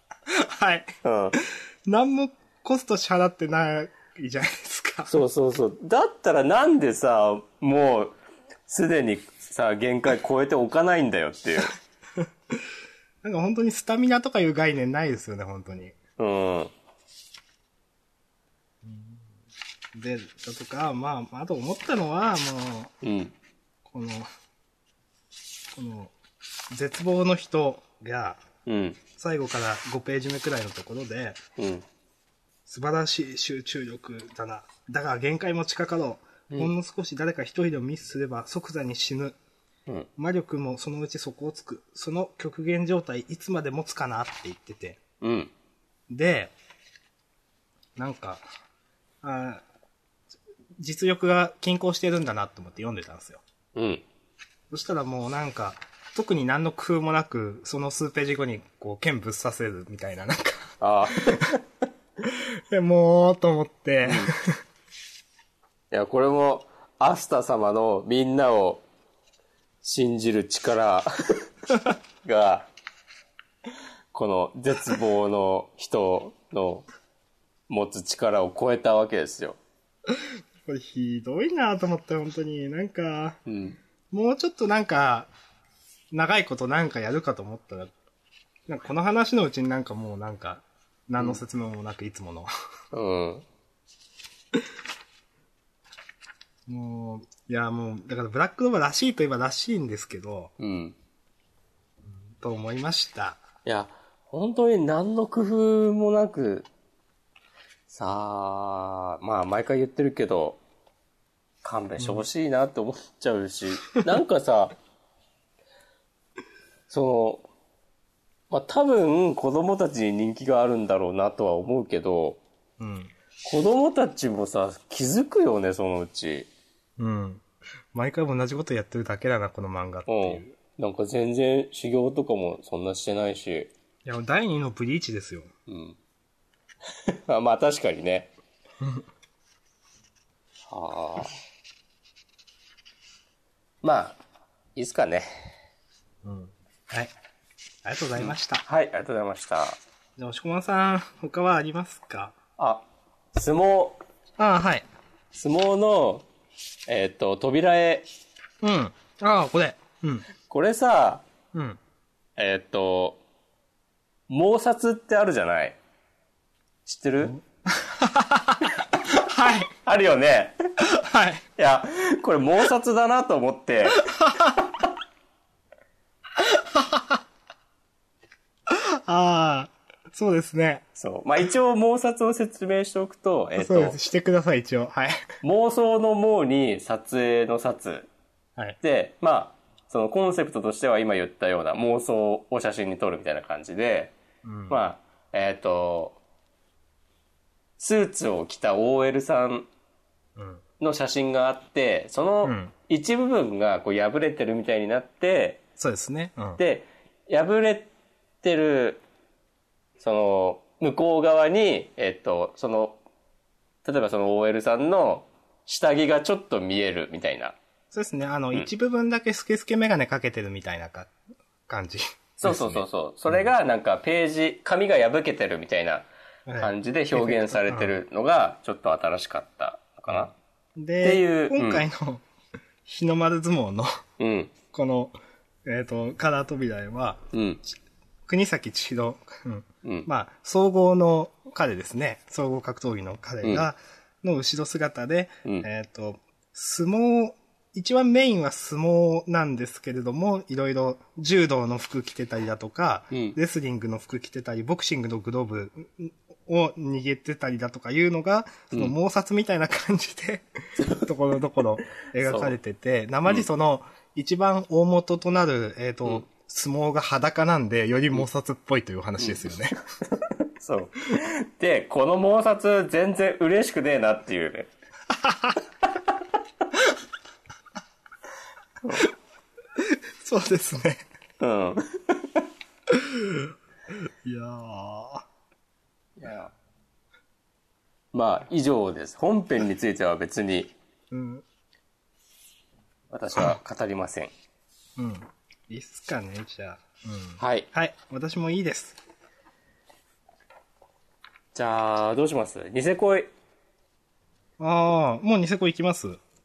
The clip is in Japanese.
はい。うん。何もコスト支払ってないじゃないですか。 そうそうそう。だったらなんでさ、もう、すでにさ、限界超えておかないんだよっていう。なんか本当にスタミナとかいう概念ないですよね、本当に。うん。で、だとか、まあ、あと思ったのは、もう、うん。この、この、絶望の人が、うん。最後から5ページ目くらいのところで、うん。素晴らしい集中力だな。だが限界も近かろう。うんほんの少し誰か一人でもミスすれば即座に死ぬ。うん。魔力もそのうち底をつく。その極限状態いつまで持つかなって言ってて。うん。で、なんか、あ実力が均衡してるんだなと思って読んでたんですよ。うん。そしたらもうなんか、特に何の工夫もなく、その数ページ後に、こう、剣ぶっ刺せるみたいな、なんか、 ああ。でもう、と思って、いや、これも、アスタ様のみんなを信じる 力が、この絶望の人の持つ力を超えたわけですよ。これひどいなと思って、本当に。なんか、うん。もうちょっとなんか、長いことなんかやるかと思ったら、なんかこの話のうちになんかもうなんか、何の説明もなく、いつもの。うん。もう、いやもう、だからブラックドバらしいといえばらしいんですけど、うん。と思いました。いや、本当に何の工夫もなく、さあ、まあ毎回言ってるけど、勘弁してほしいなって思っちゃう し、なんかさ、その、まあ多分子供たちに人気があるんだろうなとは思うけど、うん。子供たちもさ、気づくよね、そのうち。うん。毎回同じことやってるだけだな、この漫画ってういう。ん。なんか全然修行とかもそんなしてないし。いや、第2のブリーチですよ。うん。あまあ確かにね。 はあ。まあ、いいっすかね。うん。はい。ありがとうございました。はい、ありがとうございました。じゃあ、押し込まさん、他はありますかあ、相撲、ああ、はい。相撲の、えっ、と、扉絵。うん。ああ、これ。うん。これさ、うん。えっ、と、毛殺ってあるじゃない知ってるはい。あるよね。は い。いや、これ毛殺だなと思って。ああ、そうですね。そう。まあ一応毛殺を説明しておくと、えっ、そうとです。、してください、一応。はい。妄想の妄に撮影の撮はい。で、まあ、そのコンセプトとしては今言ったような妄想を写真に撮るみたいな感じで、うんまあ、えっ、と、スーツを着た OL さんうん。の写真があって、その一部分がこう破れてるみたいになって、そうですね。うん。で、破れてる、その、向こう側に、えっと、その、例えばその OL さんの下着がちょっと見えるみたいな。そうですね。あの、一部分だけスケスケメガネかけてるみたいなか感じ。そうそうそうそう。それがなんかページ、紙が破けてるみたいなはい感じで表現されてるのがちょっと新しかったのかっていで、ううん今回の日の丸相撲のな。うん。この、えっ、と、カラー扉絵は、うん。国崎千尋、うんうん。まあ、総合の彼ですね。総合格闘技の彼が、の後ろ姿で、うんえっ、と、相撲、一番メインは相撲なんですけれども、いろいろ柔道の服着てたりだとか、うんレスリングの服着てたり、ボクシングのグローブを握ってたりだとかいうのが、その毛殺みたいな感じ で、ところどころ描かれてて、なまりその、一番大元となる、えっ、と、うん相撲が裸なんで、より毛殺っぽいという話ですよね。そう。 で、この毛殺全然嬉しくねえなっていうね。 そうですね。うん。いやー。まあ、以上です。本編については別にうん。私は語りません。うん。いいっすかね、じゃあ。うん。はい。はい、私もいいです。じゃあ、どうしますニセ恋。ああ、もうニセコ行きます。